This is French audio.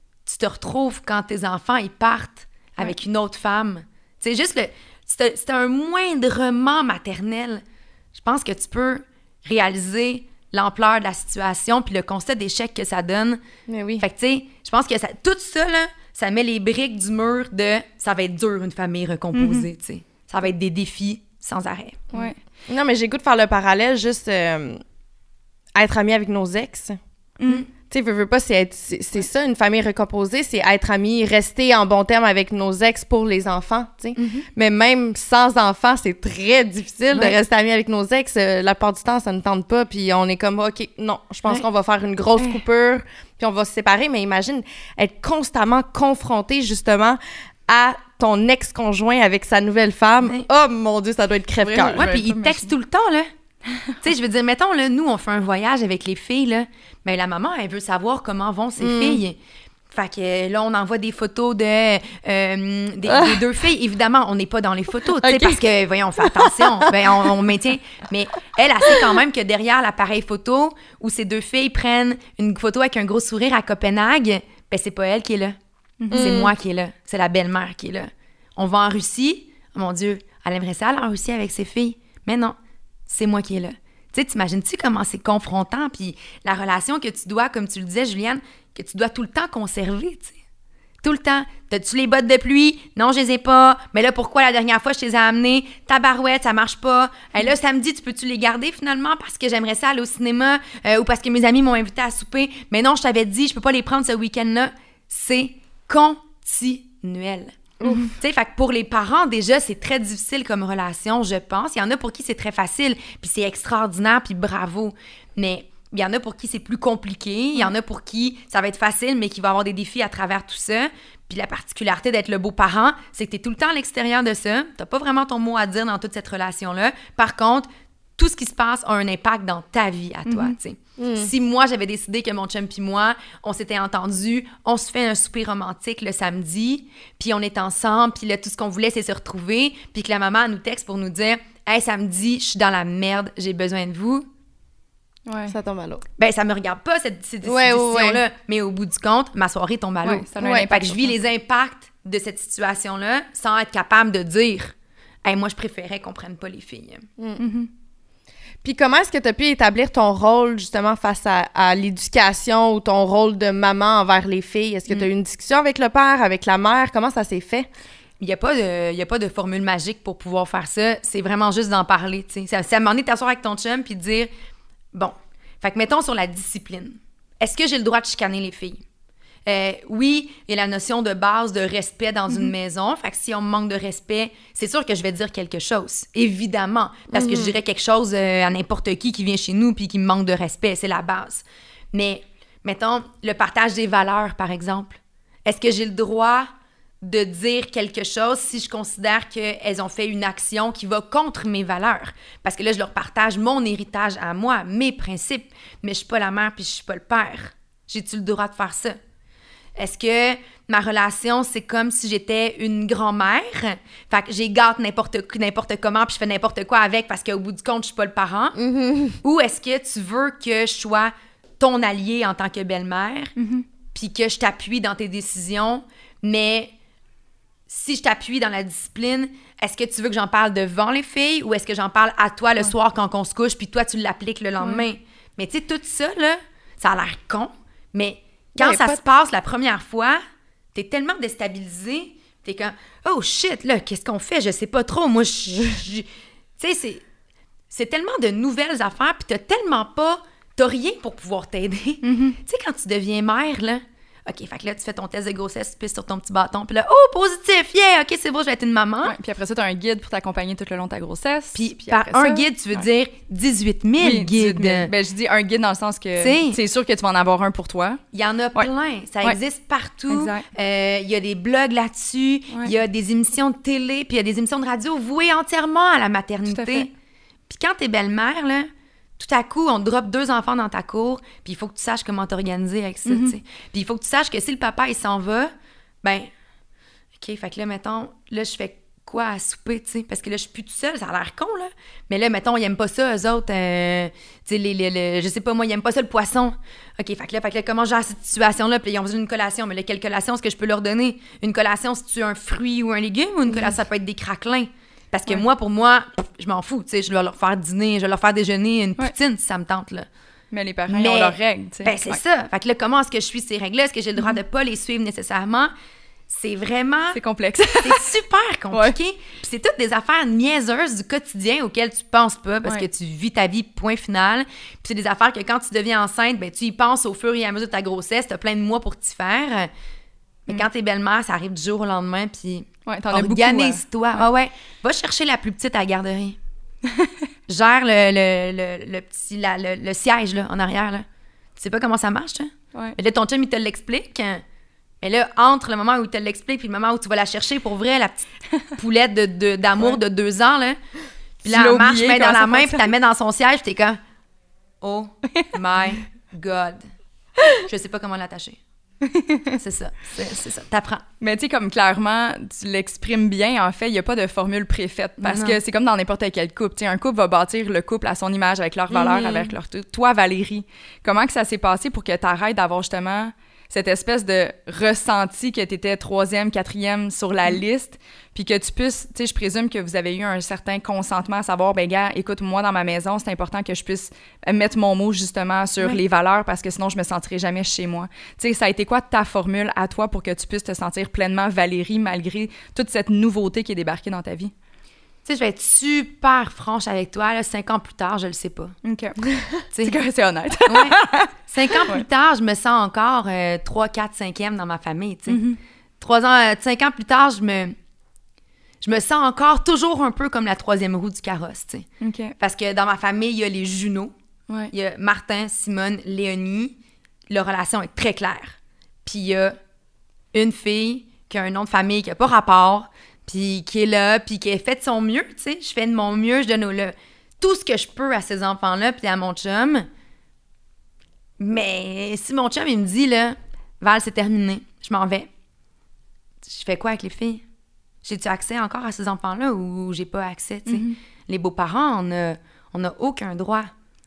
tu te retrouves quand tes enfants ils partent avec une autre femme. C'est juste le, c'est un moindrement maternel. Je pense que tu peux réaliser l'ampleur de la situation puis le constat d'échec que ça donne. Mais oui. Fait que, tu sais, je pense que ça, tout ça, là, ça met les briques du mur de ça va être dur, une famille recomposée, tu sais. Ça va être des défis sans arrêt. Ouais. Non, mais j'ai goût de faire le parallèle, juste euh, être ami avec nos ex. Mm. Tu sais, veux, veux pas, c'est c'est ça, une famille recomposée, c'est être amis, rester en bon terme avec nos ex pour les enfants, tu sais. Mais même sans enfants, c'est très difficile Ouais. de rester amis avec nos ex. Euh, la part du temps, ça ne tente pas, puis on est comme, OK, non, je pense Ouais. qu'on va faire une grosse coupure, puis on va se séparer. Mais imagine être constamment confronté, justement, à ton ex-conjoint avec sa nouvelle femme. Ouais. Oh mon Dieu, ça doit être crève-cœur. Ouais, puis pas ils textent tout le temps, là. tu sais, je veux dire, mettons, là, nous, on fait un voyage avec les filles, là. Mais la maman, elle veut savoir comment vont ses Mm. filles. Fait que là, on envoie des photos de, euh, des, des deux filles. Évidemment, on n'est pas dans les photos, tu sais, parce que, voyons, on fait attention. ben, on, on maintient. Mais elle, elle sait quand même que derrière l'appareil photo où ces deux filles prennent une photo avec un gros sourire à Copenhague, ben, c'est pas elle qui est là. C'est moi qui est là. C'est la belle-mère qui est là. On va en Russie. Oh mon Dieu, elle aimerait ça aller en Russie avec ses filles. Mais non, c'est moi qui est là. Tu sais, t'imagines-tu comment c'est confrontant? Puis la relation que tu dois, comme tu le disais, Juliane, que tu dois tout le temps conserver. Tout le temps. T'as-tu les bottes de pluie? Non, je les ai pas. Mais là, pourquoi la dernière fois, je les ai amenées? Ta barouette, ça marche pas. Et là, samedi, tu peux-tu les garder finalement parce que j'aimerais ça aller au cinéma euh, ou parce que mes amis m'ont invité à souper? Mais non, je t'avais dit, je peux pas les prendre ce week-end-là. C'est continuel. Tu sais, fait que pour les parents, déjà, c'est très difficile comme relation, je pense. Il y en a pour qui c'est très facile, puis c'est extraordinaire, puis bravo. Mais il y en a pour qui c'est plus compliqué. Il y en a pour qui ça va être facile, mais qui va avoir des défis à travers tout ça. Puis la particularité d'être le beau-parent, c'est que tu es tout le temps à l'extérieur de ça. Tu pas vraiment ton mot à dire dans toute cette relation-là. Par contre, tout ce qui se passe a un impact dans ta vie à toi, tu sais. Si moi, j'avais décidé que mon chum puis moi, on s'était entendu, on se fait un souper romantique le samedi, puis on est ensemble, puis là, tout ce qu'on voulait, c'est se retrouver, puis que la maman nous texte pour nous dire « Hey, samedi, je suis dans la merde, j'ai besoin de vous. Ouais. Ça tombe à l'eau. » Ben, ça me regarde pas, cette, cette Ouais, ouais, décision-là. Mais au bout du compte, ma soirée tombe à l'eau. Ouais, ça a un Ouais. impact je vis les impacts de cette situation-là sans être capable de dire Hey, moi, je préférais qu'on prenne pas les filles. Puis comment est-ce que tu as pu établir ton rôle justement face à, à l'éducation ou ton rôle de maman envers les filles? Est-ce que tu as eu une discussion avec le père, avec la mère? Comment ça s'est fait? Il n'y a, pas de- y a pas de formule magique pour pouvoir faire ça. C'est vraiment juste d'en parler. tu sais. C'est à un moment donné de t'asseoir avec ton chum puis de dire Bon, fait que mettons sur la discipline. Est-ce que j'ai le droit de chicaner les filles? Euh, oui, il y a la notion de base de respect dans une maison. Fait que si on me manque de respect, c'est sûr que je vais dire quelque chose. Évidemment. Parce que je dirais quelque chose euh, à n'importe qui qui vient chez nous puis qui me manque de respect. C'est la base. Mais, mettons, le partage des valeurs, par exemple. Est-ce que j'ai le droit de dire quelque chose si je considère qu'elles ont fait une action qui va contre mes valeurs? Parce que là, je leur partage mon héritage à moi, mes principes, mais je suis pas la mère puis je suis pas le père. J'ai-tu le droit de faire ça? Est-ce que ma relation, c'est comme si j'étais une grand-mère? Fait que j'ai gâte n'importe n'importe comment puis je fais n'importe quoi avec parce qu'au bout du compte, je suis pas le parent? Ou est-ce que tu veux que je sois ton allié en tant que belle-mère puis que je t'appuie dans tes décisions, mais si je t'appuie dans la discipline, est-ce que tu veux que j'en parle devant les filles ou est-ce que j'en parle à toi le soir quand on se couche puis toi tu l'appliques le lendemain? Mais tu sais, tout ça, là, ça a l'air con, mais quand Ouais, ça se passe la première fois, t'es tellement déstabilisé, t'es comme « Oh shit, là, qu'est-ce qu'on fait? Je sais pas trop. Moi, je... je- Tu sais, c'est... C'est tellement de nouvelles affaires, puis t'as tellement pas... T'as rien pour pouvoir t'aider. Tu sais, quand tu deviens mère, là... OK, fait que là, tu fais ton test de grossesse, tu pisses sur ton petit bâton, puis là, oh, positif, yeah, OK, c'est bon, je vais être une maman. Puis après ça, tu as un guide pour t'accompagner tout le long de ta grossesse. Puis, par un ça- guide, tu veux Ouais. dire 18 000 Oui, guides. 18 000. Ben, je dis un guide dans le sens que c'est sûr que tu vas en avoir un pour toi. Il y en a Ouais. plein. Ça Ouais. existe partout. Euh, Il y a des blogs là-dessus. Il y a des émissions de télé. Puis il y a des émissions de radio vouées entièrement à la maternité. Puis quand t'es belle-mère, là, tout à coup, on te drop deux enfants dans ta cour. Puis il faut que tu saches comment t'organiser avec ça. Mm-hmm. tu sais. Puis il faut que tu saches que si le papa, il s'en va, ben, OK, fait que là, mettons, là, je fais quoi à souper, tu sais? Parce que là, je suis plus toute seule, ça a l'air con, là. Mais là, mettons, ils aiment pas ça, eux autres. euh, tu sais, les, les- les- je sais pas, moi, ils aiment pas ça, le poisson. OK, fait que là, fait que là comment j'ai cette situation-là? Puis ils ont besoin d'une collation. Mais là, quelle collation est-ce que je peux leur donner? Une collation, si tu un fruit ou un légume, ou une collation, ça peut être des craquelins? Parce que Ouais. moi, pour moi, je m'en fous, tu sais. Je vais leur faire dîner, je vais leur faire déjeuner une Ouais. poutine, si ça me tente, là. Mais les parents, Mais- ils ont leurs règles. tu. Ben, c'est Ouais. ça. Fait que là, comment est-ce que je suis ces règles-là? Est-ce que j'ai le droit de pas les suivre nécessairement? c'est vraiment C'est complexe. c'est super compliqué. Puis c'est toutes des affaires niaiseuses du quotidien auxquelles tu penses pas parce que tu vis ta vie point final. Puis c'est des affaires que quand tu deviens enceinte, ben tu y penses au fur et à mesure de ta grossesse, t'as plein de mois pour t'y faire. Mais quand t'es belle-mère, ça arrive du jour au lendemain, puis Ouais, t'en as beaucoup. organise-toi. Ah ouais. Va chercher la plus petite à la garderie. Gère le, le, le, le petit la- le, siège là, en arrière. Là. Tu sais pas comment ça marche, hein? Ouais. Mais là, ton chum, il te l'explique. Mais là, entre le moment où il te l'explique puis le moment où tu vas la chercher pour vrai, la petite poulette de- de- d'amour de, deux ans, là. Puis là, elle marche, main dans la main, puis tu la mets dans son siège, puis t'es comme Oh my God. Je sais pas comment l'attacher. c'est ça. C'est ça. T'apprends. Mais tu sais, comme clairement, tu l'exprimes bien, en fait, il n'y a pas de formule préfaite. Parce Non. que c'est comme dans n'importe quel couple. Tu sais, un couple va bâtir le couple à son image, avec leurs valeurs, Mhm. avec leur tout. Toi, Valérie, comment que ça s'est passé pour que tu arrêtes d'avoir justement cette espèce de ressenti que tu étais troisième, quatrième sur la liste, puis que tu puisses, tu sais, je présume que vous avez eu un certain consentement à savoir, ben gars, écoute, moi, dans ma maison, c'est important que je puisse mettre mon mot justement sur Oui. les valeurs parce que sinon, je me sentirai jamais chez moi. Tu sais, ça a été quoi ta formule à toi pour que tu puisses te sentir pleinement Valérie malgré toute cette nouveauté qui est débarquée dans ta vie? Tu sais, je vais être super franche avec toi. Là, cinq ans plus tard, je le sais pas. OK. C'est honnête. Ouais. Cinq ans plus tard, je me sens encore euh, 3, 4, 5e dans ma famille, tu sais. Mhm. Trois ans, euh, cinq ans plus tard, je me, je me sens encore toujours un peu comme la troisième roue du carrosse, tu sais. OK. Parce que dans ma famille, il y a les jumeaux. Ouais. Il y a Martin, Simone, Léonie. Leur relation est très claire. Puis il y a une fille qui a un nom de famille qui n'a pas rapport, puis qui est là, puis qui a fait de son mieux, tu sais. Je fais de mon mieux, je donne au- le- tout ce que je peux à ces enfants-là, puis à mon chum. Mais si mon chum, il me dit, là, Val, c'est terminé, je m'en vais. Je fais quoi avec les filles? J'ai-tu accès encore à ces enfants-là ou j'ai pas accès, tu sais? Les beaux-parents, on a, on a aucun droit.